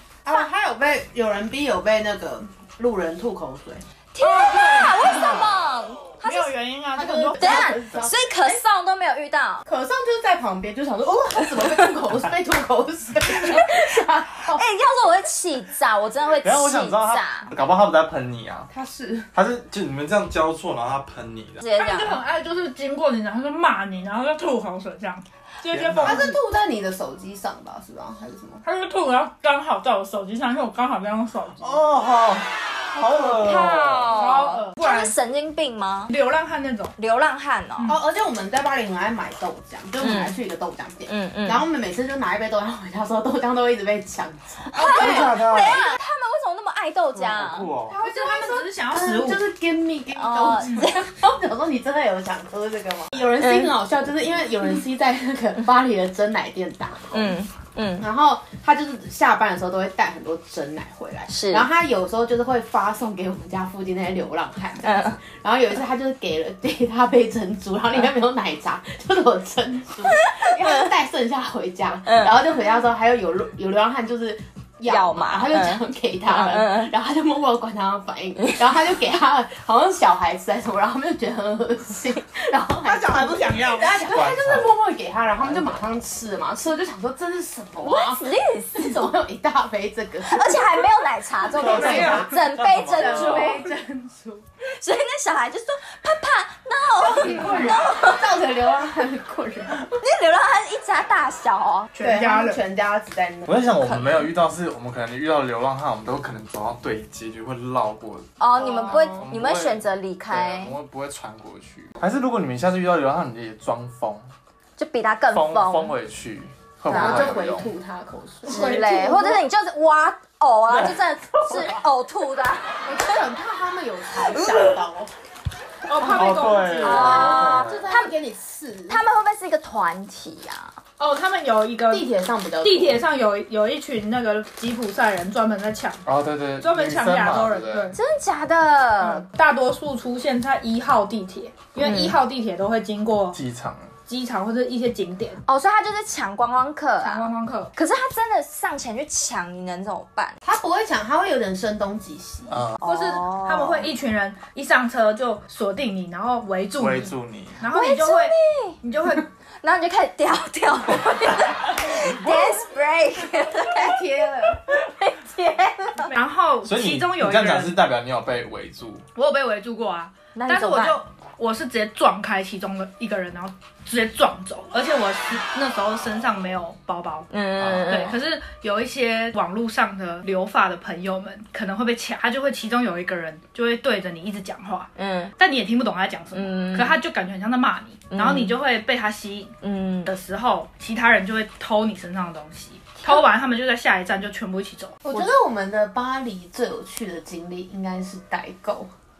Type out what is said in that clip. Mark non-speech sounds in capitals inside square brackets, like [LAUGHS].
啊，他有被有人逼，有被那个路人吐口水，天啊，为什么？他没是有原因啊，他就这很多等一下，所以可颂都没有遇到。可上就是在旁边就想说，哦，他怎么被吐口水？被吐口水？哎，要是我会气炸，我真的会然后我想气知道炸他，。搞不好他不在喷你啊， [LAUGHS] 他是他是就你们这样交错，然后他喷你的直。接他这们就很样，啊爱，就是经过你，然后就骂你，然后就吐口水这样，就一些他疯是子。吐在你的手机上吧？是吧？还是什么？他就吐，然后刚好在我手机上，因为我刚好在用手机，哦，好，好恶哦。超靠恶，不他然呃是神经病吗？流浪汉那种。流浪汉哦，哦，而且我们在巴黎很爱买豆浆，就是我们还去一个豆浆店。嗯嗯，然后我们每次就拿一杯豆浆回家，说豆浆都会一直被抢走，真的假的？他们为什么那么爱豆浆好啊？酷哦！而且他们只是想要食物，嗯就是 give me give me 豆哦浆。然后 [LAUGHS] 我想说你真的有想喝这个吗？ [LAUGHS] 嗯有人 C 很好笑，就是因为有人 C 在那个巴黎的真奶店打工，嗯嗯，然后他就是下班的时候都会带很多真奶回来，是然后他有时候就是会发送给我们家附近那些流浪汉，嗯然后有一次他就是给了 [LAUGHS] 给他杯珍珠，然后里面没有奶茶， [LAUGHS] 就是有珍珠，因为他就带剩下回家，嗯然后就回家之后还有有有流浪汉就是。要嘛嘛，他就讲给他了，嗯嗯嗯然后他就默默地观察他的反应，然后他就给他了，好像小孩子还是什么，然后他们就觉得很恶心， [LAUGHS] 然后他小孩不想要然后啊他就是默默给他，然后他们就马上吃了嘛，吃了就想说这是什么啊？ ，this，怎么会有一大杯这个？而且还没有奶茶做 [LAUGHS] 点没有啊什整杯珍珠，哦啊杯珍珠，所以那小孩就说：“爸爸，no，很困扰，造成流浪汉很困扰。那流浪汉一家大大小哦。对，全他家们人。全家只在我那。在想，我们没有遇到，是我们可能遇到流浪汉，我们都可能走到对街就会绕过，哦，你们不会我们不会，你们会选择离对，啊开我，们不会穿过去。还是如果你们下次遇到流浪汉，你就也装疯，就比他更疯疯疯回去，会不然后会就有回用？吐他口水，之类，或者是你就是哇呕啊，就真的是呕吐的啊。我真的很怕他们有才吓 [LAUGHS] 到，哦，怕被攻击哦啊对就是呃他们给你刺。他们会不会是一个团体啊？哦，他们有一个地铁上比较多地铁上有有一群那个吉普赛人专门在抢，哦，对对，专门抢亚洲人。女生嘛对不对，真的假的？大多数出现在一号地铁，因嗯为一号地铁都会经过机场机场或者一些景点，哦，所以他就是抢观光客抢啊。观光客。可是他真的上前去抢，你能怎么办？他不会抢，他会有点声东击 [LAUGHS] 西。啊，或是哦他们会一群人一上车就锁定你，然后围住围你，住你，然后你就会 [LAUGHS] 你就会然后你就开始掉掉，dance break 贴了，天啊，然后所以你其中有你一这个样讲是人，代表你有被围住，我有被围住过啊，那你但是怎么我办？就我是直接撞开其中的一个人，然后直接撞走，而且我是那时候身上没有包包。对，嗯，可是有一些网络上的留发的朋友们可能会被抢，他就会其中有一个人就会对着你一直讲话，嗯但你也听不懂他在讲什么，嗯可他就感觉很像在骂你，然后你就会被他吸引嗯的时候，其他人就会偷你身上的东西，偷完他们就在下一站就全部一起走。我觉得我们的巴黎最有趣的经历应该是代购，哦